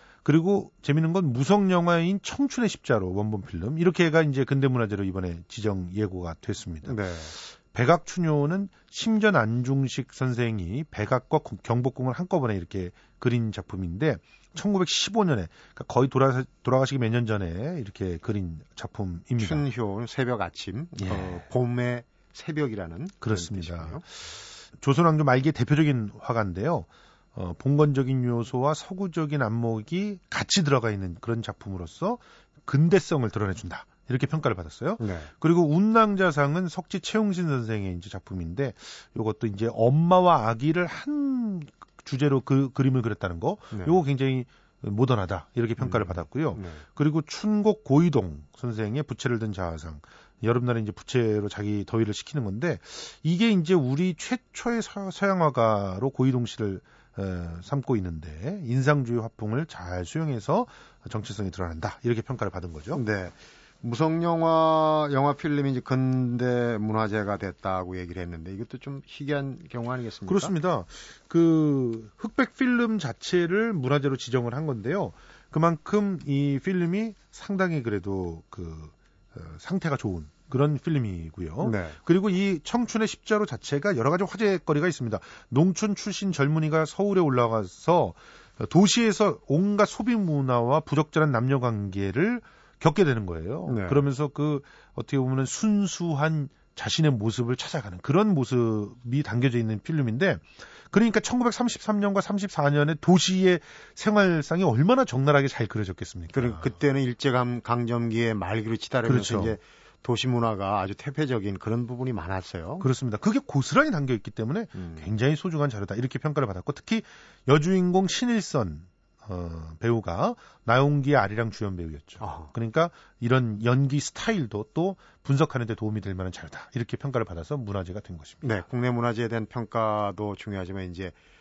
그리고 재밌는 건 무성 영화인 청춘의 십자로 원본 필름 이렇게가 이제 근대 문화재로 이번에 지정 예고가 됐습니다. 네. 백악추녀는 심전 안중식 선생이 백악과 구- 경복궁을 한꺼번에 이렇게 그린 작품인데 1915년에 그러니까 거의 돌아, 돌아가시기 몇 년 전에 이렇게 그린 작품입니다. 춘효 새벽 아침, 예. 어, 봄의 새벽이라는 그렇습니다. 조선왕조 말기의 대표적인 화가인데요. 어, 봉건적인 요소와 서구적인 안목이 같이 들어가 있는 그런 작품으로서 근대성을 드러내준다. 이렇게 평가를 받았어요. 네. 그리고 운낭자상은 석지 최용신 선생의 이제 작품인데 이것도 이제 엄마와 아기를 한 주제로 그 그림을 그렸다는 거. 네. 요거 굉장히 모던하다 이렇게 평가를 음. 받았고요. 네. 그리고 춘곡 고이동 선생의 부채를 든 자화상 여름날에 이제 부채로 자기 더위를 식히는 건데 이게 이제 우리 최초의 서, 서양 화가로 고이동 씨를 에, 삼고 있는데 인상주의 화풍을 잘 수용해서 정체성이 드러난다 이렇게 평가를 받은 거죠. 네. 무성 영화 영화 필름이 이제 근대 문화재가 됐다고 얘기를 했는데 이것도 좀 희귀한 경우 아니겠습니까? 그렇습니다. 그 흑백 필름 자체를 문화재로 지정을 한 건데요. 그만큼 이 필름이 상당히 그래도 그 어, 상태가 좋은 그런 필름이고요. 네. 그리고 이 청춘의 십자로 자체가 여러 가지 화제거리가 있습니다. 농촌 출신 젊은이가 서울에 올라가서 도시에서 온갖 소비 문화와 부적절한 남녀 관계를 겪게 되는 거예요. 네. 그러면서 그 어떻게 보면 순수한 자신의 모습을 찾아가는 그런 모습이 담겨져 있는 필름인데 그러니까 1933년과 34년에 도시의 생활상이 얼마나 적나라하게 잘 그려졌겠습니까? 그리고 그때는 일제감 강점기의 말기로 치달으면서 그렇죠. 이제 도시 문화가 아주 퇴폐적인 그런 부분이 많았어요. 그렇습니다. 그게 고스란히 담겨 있기 때문에 음. 굉장히 소중한 자료다 이렇게 평가를 받았고 특히 여주인공 신일선 어, 배우가 나용기의 아리랑 주연 배우였죠. 아. 그러니까 이런 연기 스타일도 또 분석하는 데 도움이 될 만한 자료다 이렇게 평가를 받아서 문화재가 된 것입니다. 네, 국내 문화재에 대한 평가도 중요하지만 이제